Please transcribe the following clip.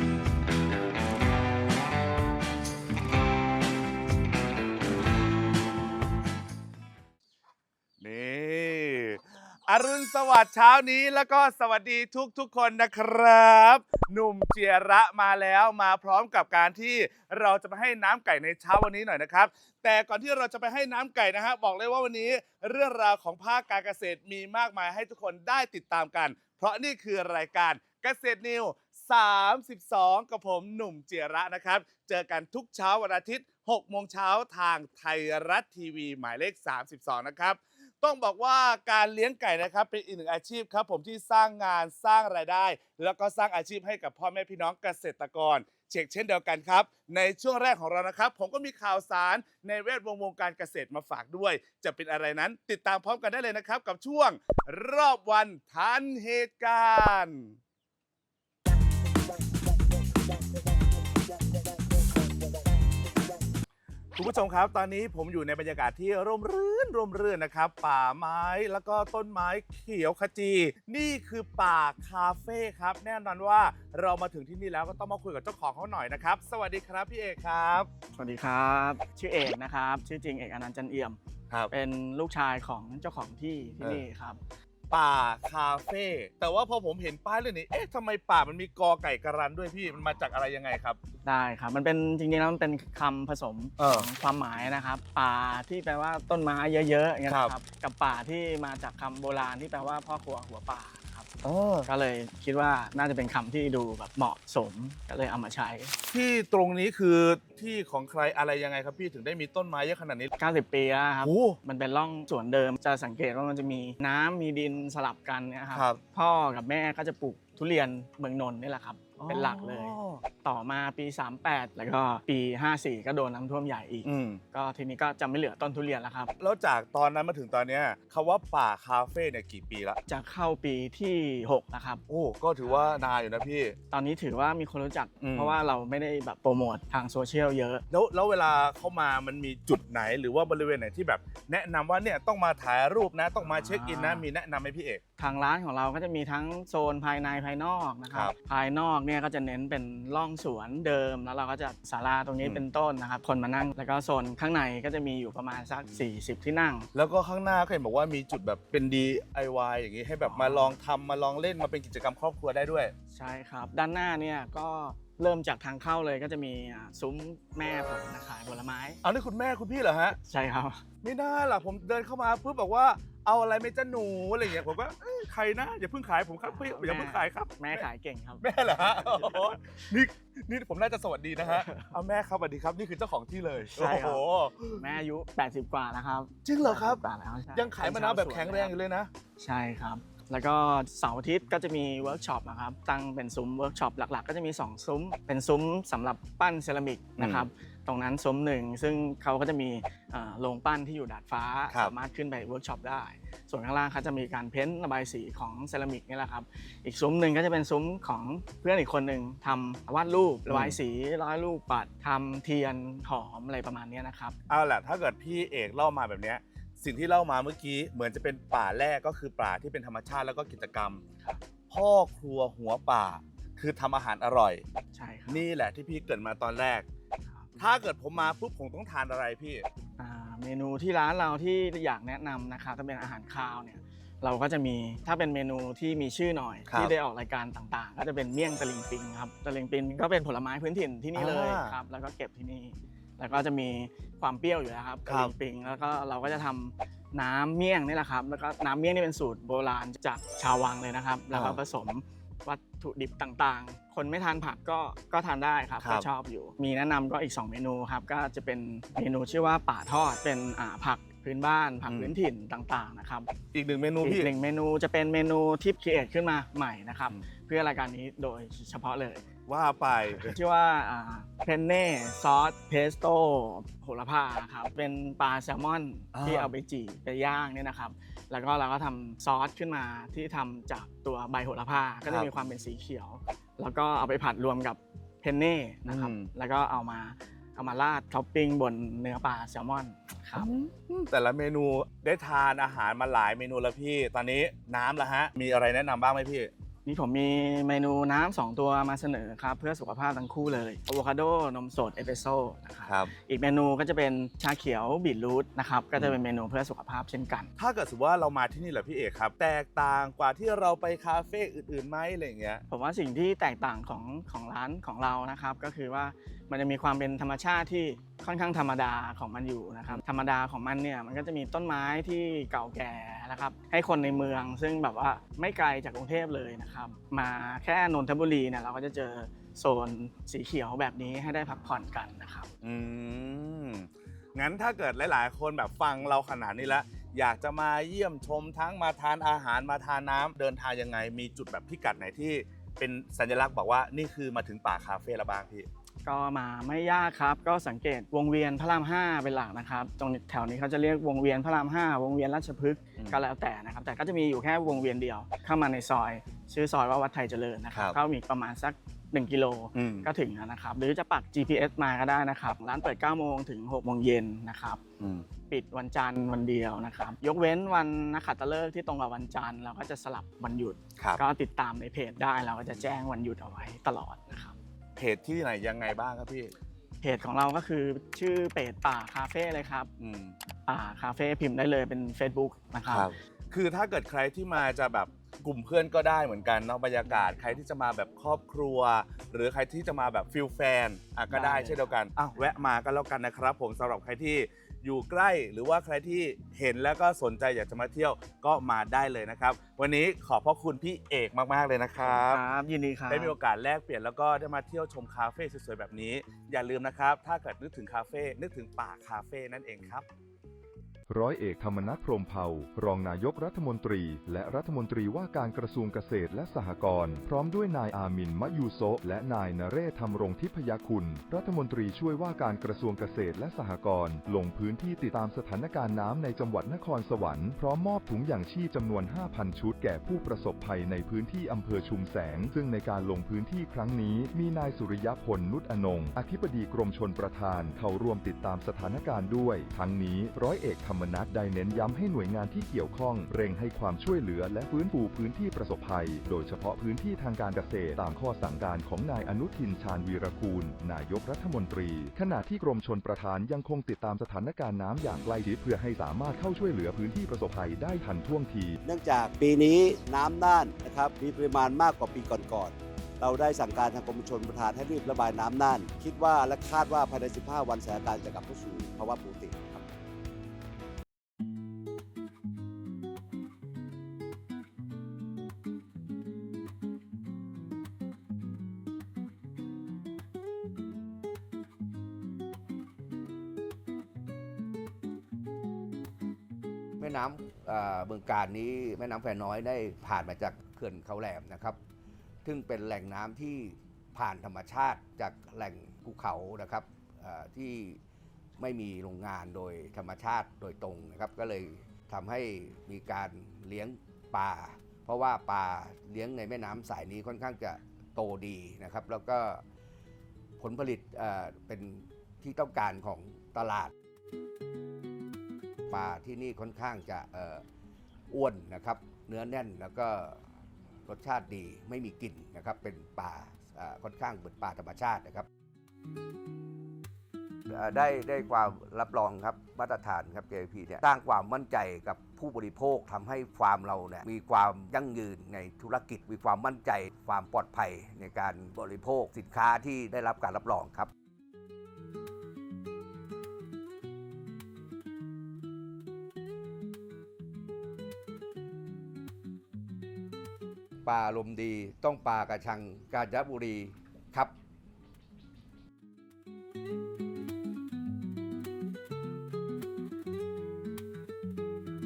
รุณสวัสดิ์เช้านี้แล้วก็สวัสดีทุกทุกๆคนนะครับ หนุ่มเจียระมาแล้วมาพร้อมกับการที่เราจะไปให้น้ำไก่ในเช้าวันนี้หน่อยนะครับ แต่ก่อนที่เราจะไปให้น้ำไก่นะฮะบอกเลยว่าวันนี้เรื่องราวของภาคการเกษตรมีมากมายให้ทุกคนได้ติดตามกัน เพราะนี่คือรายการเกษตรนิว 32 กับผมหนุ่มเจียระนะครับ เจอกันทุกเช้าวันอาทิตย์ 6โมงเช้าทางไทยรัฐทีวีหมายเลข 32 นะครับ ต้องบอกว่าการเลี้ยงไก่นะครับเป็นอีกหนึ่งอาชีพครับ ผมที่สร้างงานสร้างรายได้ แล้วก็สร้างอาชีพให้กับพ่อแม่พี่น้องเกษตรกรเช่นเช่นเดียวกันครับ ในช่วงแรกของเรานะครับ ผมก็มีข่าวสารในแวดวงวงการเกษตรมาฝากด้วย จะเป็นอะไรนั้น ติดตามพร้อมกันได้เลยนะครับ กับช่วงรอบวันทันเหตุการณ์ คุณผู้ชมครับ ตอนนี้ผมอยู่ในบรรยากาศที่ร่มรื่นร่มรื่นนะครับ ป่าไม้แล้วก็ต้นไม้เขียวขจี นี่คือป่าคาเฟ่ครับ แน่นอนว่าเรามาถึงที่นี่แล้วก็ต้องมาคุยกับเจ้าของเขาหน่อยนะครับ สวัสดีครับพี่เอกครับ สวัสดีครับ ชื่อเอกนะครับ ชื่อจริงเอกอนันต์จันเอี่ยม ครับ เป็นลูกชายของเจ้าของที่ที่เออนี่ครับ ป่าคาเฟ่แต่ว่าพอผมเห็นป้ายเรื่องนี้เอ๊ะทำไมป่ามันมีกอไก่กระรันด้วยพี่มันมาจากอะไรยังไงครับ ได้ครับมันเป็นจริงๆแล้วมันเป็นคำผสมเออของความหมายนะครับ ป่าที่แปลว่าต้นไม้เยอะๆอย่างเงี้ยครับนะครับ กับป่าที่มาจากคำโบราณที่แปลว่าพ่อครัวหัวป่าครับ อ๋อก็เลยคิดว่าน่าจะเป็นคำที่ดูแบบเหมาะสมก็เลยเอามาใช้ ที่ตรงนี้คือที่ของใครอะไรยังไงครับพี่ถึงได้มีต้นไม้เยอะขนาดนี้90 ปีแล้วครับ โอ้ มันเป็นร่องสวนเดิมจะสังเกตว่ามันจะมีน้ำมีดินสลับกันเนยครับ ครับ พ่อกับแม่ก็จะปลูกทุเรียนเมืองนนท์นี่แหละครับ เป็นหลักเลยอ๋อต่อมาปี 38 แล้วก็ปี 54 ก็โดนน้ำท่วมใหญ่อีก อืมก็ทีนี้ก็จะไม่เหลือต้นทุเรียนแล้วครับ แล้วจากตอนนั้นมาถึงตอนเนี้ยคำว่าป่าคาเฟ่เนี่ยกี่ปีละจะเข้าปีที่6นะครับ โอ้ก็ถือว่านานอยู่นะพี่ ตอนนี้ถือว่ามีคนรู้จัก อืม เพราะว่าเราไม่ได้แบบโปรโมททางโซเชียลเยอะ แล้วแล้วเวลาเข้ามามันมีจุดไหนหรือว่าบริเวณไหนที่แบบ แนะนำว่าเนี่ยต้องมาถ่ายรูปนะต้องมาเช็คอินนะอ่ามีมีแนะนำไหมพี่เอก ทางร้านของเราก็จะมีทั้งโซนภายในภายนอกนะครัครับบภายนอกเนี่ยก็จะเน้นเป็นร่องสวนเดิม แล้วเราก็จะศาลาตรงนี้อืมเป็นต้นนะครับ คนมานั่ง แล้วก็โซนข้างในก็จะมีอยู่ประมาณสัก 40 ที่นั่ง แล้วก็ข้างหน้าก็เห็นบอกว่ามีจุดแบบเป็น DIY อย่างงี้ให้แบบมาลองทำมาลองเล่นมาเป็นกิจกรรมครอบครัวได้ด้วย ใช่ครับ ด้านหน้าเนี่ยก็เริ่มจากทางเข้าเลยก็จะมีอ่าซุ้มแม่ผมนะขายผลไม้ เอานี่คุณแม่คุณพี่เหรอฮะ ใช่ครับ ไม่น่าล่ะผมเดินเข้ามาปุ๊บบอกว่า เอาอะไรไหม่จ้าหนูอะไรอย่างเงี้ยผมก็เอ้ยใครนะอย่าเพิ่งขายผมครับพี่อย่าเพิ่งขายครับ แม่ขายเก่งครับ แม่เหรอฮะโอ้โหนี่นี่ผมน่าจะสวัสดีนะฮะ เอาแม่ครับสวัสดีครับนี่คือเจ้าของที่เลยใช่ครับโอ้โห แม่อายุ 80 กว่าแล้วครับจริงเหรอครับ 80กว่าแล้วใช่ยังขายมะนาวแบบแข็งแรงอยู่เลยนะ ใช่ครับ แล้วก็เสาร์อาทิตย์ก็จะมีเวิร์กช็อปนะครับ ตั้งเป็นซุ้มเวิร์กช็อปหลักๆ ก็จะมี 2 ซุ้ม เป็นซุ้มสำหรับปั้นเซรามิกนะครับ ตรงนั้นซุ้มหนึ่งซึ่งเขาก็จะมีเอ่อโรงปั้นที่อยู่ดาดฟ้า ครับสามารถขึ้นไปเวิร์กช็อปได้ ส่วนข้างล่างเขาจะมีการเพ้นท์ระบายสีของเซรามิกนี่แหละครับ อีกซุ้มหนึ่งก็จะเป็นซุ้มของเพื่อนอีกคนหนึ่งทำวาดรูประบายสีร้อยรูปปัดทำเทียนหอมอะไรประมาณเนี้ยนะครับ เอาล่ะถ้าเกิดพี่เอกเล่ามาแบบเนี้ย สิ่งที่เล่ามาเมื่อกี้เหมือนจะเป็นป่าแรกก็คือป่าที่เป็นธรรมชาติแล้วก็กิจกรรม ครับ พ่อครัวหัวป่า คือทำอาหารอร่อย ใช่ครับนี่แหละที่พี่เกริดมาตอนแรกครับถ้าเกิดผมมาปุ๊บผมต้องทานอะไรพี่ อ่าเมนูที่ร้านเราที่อยากแนะนำนะครับถ้าเป็นอาหารคาวเนี่ยเราก็จะมีถ้าเป็นเมนูที่มีชื่อหน่อย ครับที่ได้ออกรายการต่างๆ ก็จะเป็นเมี่ยงตะลิงปิงครับตะลิงปิงก็เป็นผลไม้พื้นถิ่นที่นี่เลยอ่า ครับแล้วก็เก็บที่นี่ แล้วก็จะมีความเปรี้ยวอยู่แล้วครับคตะรับลิงปิงแล้วก็เราก็จะทำน้ำเมี่ยงนี่แหละครับแล้วก็น้ำเมี่ยงนี่เป็นสูตรโบราณจากชาววังเลยนะครับ แล้วก็ผสมวัตถุดิบต่างๆ คนไม่ทานผักก็ก็ทานได้ครับครับก็ชอบอยู่ มีแนะนำก็อีก 2 เมนูครับ ก็จะเป็นเมนูชื่อว่าป่าทอดเป็นอ่าผักพื้นบ้านผักอืมพื้นถิ่นต่างๆนะครับ อีกหนึ่งเมนูอีพี่กหนึ่งเมนูจะเป็นเมนูที่คิดขึ้นมาใหม่นะครับอืมเพื่อรายการนี้โดยเฉพาะเลย ว่าไป ชื่อว่าเพนเน่ซอสเพสโต้โหระพาครับ เป็นปลาแซลมอนอ่า ที่เอาไปจี่ไปย่างเนี่ยนะครับ แล้วก็เราก็ทำซอสขึ้นมาที่ทำจากตัวใบโหระพา ก็จะมีความเป็นสีเขียว แล้วก็เอาไปผัดรวมกับเพนเน่นะครับ อืม แล้วก็เอามาเอามาราดท็อปปิ้งบนเนื้อปลาแซลมอนครับอืมแต่ละเมนูได้ทานอาหารมาหลายเมนูแล้วพี่ ตอนนี้น้ำละฮะ มีอะไรแนะนำบ้างไหมพี่ นี่ผมมีเมนูน้ำสองตัวมาเสนอครับ เพื่อสุขภาพทั้งคู่เลยอะโวคาโดนมสดเอสเปรสโซ่นะครับครับ อีกเมนูก็จะเป็นชาเขียวบีทรูทนะครับก็จะเป็นเมนูเพื่อสุขภาพเช่นกัน ถ้าเกิดสมมติว่าเรามาที่นี่แหละพี่เอกครับ แตกต่างกว่าที่เราไปคาเฟ่อื่นๆไหมอะไรอย่างเงี้ย ผมว่าสิ่งที่แตกต่างของของร้านของเรานะครับ ก็คือว่า มันจะมีความเป็นธรรมชาติที่ค่อนข้างธรรมดาของมันอยู่นะครับ ธรรมดาของมันเนี่ยมันก็จะมีต้นไม้ที่เก่าแก่นะครับ ให้คนในเมืองซึ่งแบบว่าไม่ไกลจากกรุงเทพเลยนะครับ มาแค่นนทบุรีเนี่ยเราก็จะเจอโซนสีเขียวแบบนี้ให้ได้พักผ่อนกันนะครับ อืม งั้นถ้าเกิดหลาย ๆ คนแบบฟังเราขนาดนี้แล้วอยากจะมาเยี่ยมชมทั้งมาทานอาหารมาทานน้ำเดินทางยังไง มีจุดแบบพิกัดไหนที่เป็นสัญลักษณ์บอกว่านี่คือมาถึงป่าคาเฟ่และบ้างพี่ ก็มาไม่ยากครับ ก็สังเกตวงเวียนพระราม 5 เป็นหลักนะครับ ตรงแถวนี้เขาจะเรียกวงเวียนพระราม 5 วงเวียนราชพฤกษ์อืมก็แล้วแต่นะครับ แต่ก็จะมีอยู่แค่วงเวียนเดียว เข้ามาในซอย ชื่อซอยว่าวัดไทยเจริญนะครับครับก็มีประมาณสัก 1 กิโลอืมก็ถึงแล้วนะครับ หรือจะปัก GPS มาก็ได้นะครับ ร้านเปิด 9 โมงถึง 6 โมงเย็นนะครับอืมปิดวันจันทร์วันเดียวนะครับ ยกเว้นวันนักขัตฤกษ์ที่ตรงกับวันจันทร์เราก็จะสลับวันหยุดครับก็ติดตามในเพจได้เราก็จะแจ้งวันหยุดเอาไว้ตลอดนะครับ เพจที่ไหนยังไงบ้างครับพี่ เพจของเราก็คือชื่อเป็ดป่าคาเฟ่เลยครับอืมป่าคาเฟ่พิมพ์ได้เลยเป็น Facebook นะครับ คือถ้าเกิดใครที่มาจะแบบกลุ่มเพื่อนก็ได้เหมือนกันเนาะบรรยากาศใครที่จะมาแบบครอบครัว หรือใครที่จะมาแบบฟิลแฟนอะก็ได้ได้เลย เช่นเดียวกันอ้าวแวะมากันแล้วกันนะครับ ผมสำหรับใครที่ อยู่ใกล้หรือว่าใครที่เห็นแล้วก็สนใจอยากจะมาเที่ยวก็มาได้เลยนะครับ วันนี้ขอบพระคุณพี่เอกมากๆเลยนะครับ ครับยินดีครับ ได้มีโอกาสแลกเปลี่ยนแล้วก็ได้มาเที่ยวชมคาเฟ่สวยๆแบบนี้ อย่าลืมนะครับ ถ้าเกิดนึกถึงคาเฟ่นึกถึงป่าคาเฟ่นั่นเองครับ ร้อยเอกธรรมนัฐพรมเผ่า รองนายกรัฐมนตรี และรัฐมนตรีว่าการกระทรวงเกษตรและสหกรณ์พร้อมด้วยนายอามินมะยูโซและนายนเรศธรรมรงทิพยคุณ รัฐมนตรีช่วยว่าการกระทรวงเกษตรและสหกรณ์ลงพื้นที่ติดตามสถานการณ์น้ำในจังหวัดนครสวรรค์พร้อมมอบถุงอย่างชีพจำนวน 5,000 ชุดแก่ผู้ประสบภัยในพื้นที่อำเภอชุมแสง ซึ่งในการลงพื้นที่ครั้งนี้ มีนายสุริยพลนุชอนง อธิบดีกรมชนประทาน เข้าร่วมติดตามสถานการณ์ด้วย ทั้งนี้ร้อยเอกธรรมมนัฐได้เน้นย้ำให้หน่วยงานที่เกี่ยวข้อง เร่งให้ความช่วยเหลือและฟื้นฟูพื้นที่ประสบภัย โดยเฉพาะพื้นที่ทางการเกษตรตามข้อสั่งการของนายอนุทินชาญวีรกูล นายกรัฐมนตรี ขณะที่กรมชนประทานยังคงติดตามสถานการณ์น้ำอย่างใกล้ชิดเพื่อให้สามารถเข้าช่วยเหลือพื้นที่ประสบภัยได้ทันท่วงที เนื่องจากปีนี้น้ำน่านนะครับมีปริมาณมากกว่าปีก่อนๆ เราได้สั่งการทางกรมชลประทานให้รีบระบายน้ำน่าน คิดว่าและคาดว่าภายใน 15 วันสถานการณ์จะกลับเข้าสู่ภาวะปกติ เมืองการนี้แม่น้ำแควน้อยได้ผ่านมาจากเขื่อนเขาแหลมนะครับ ซึ่งเป็นแหล่งน้ำที่ผ่านธรรมชาติจากแหล่งภูเขานะครับที่ไม่มีโรงงานโดยธรรมชาติโดยตรงนะครับ ก็เลยทำให้มีการเลี้ยงปลาเพราะว่าปลาเลี้ยงในแม่น้ำสายนี้ค่อนข้างจะโตดีนะครับ แล้วก็ผลผลิตเป็นที่ต้องการของตลาดปลาที่นี่ค่อนข้างจะ อ้วนนะครับ เนื้อแน่นแล้วก็รสชาติดีไม่มีกลิ่นนะครับ เป็นปลาค่อนข้างเป็นปลาธรรมชาตินะครับ ได้ได้ความรับรองครับมาตรฐานครับ JP เนี่ยสร้างความมั่นใจกับผู้บริโภคทำให้ฟาร์มเราเนี่ยมีความยั่งยืนในธุรกิจ มีความมั่นใจ ความปลอดภัยในการบริโภคสินค้าที่ได้รับการรับรองครับ ลาลมดี ต้องปลากระชังกาญจนบุรีครับ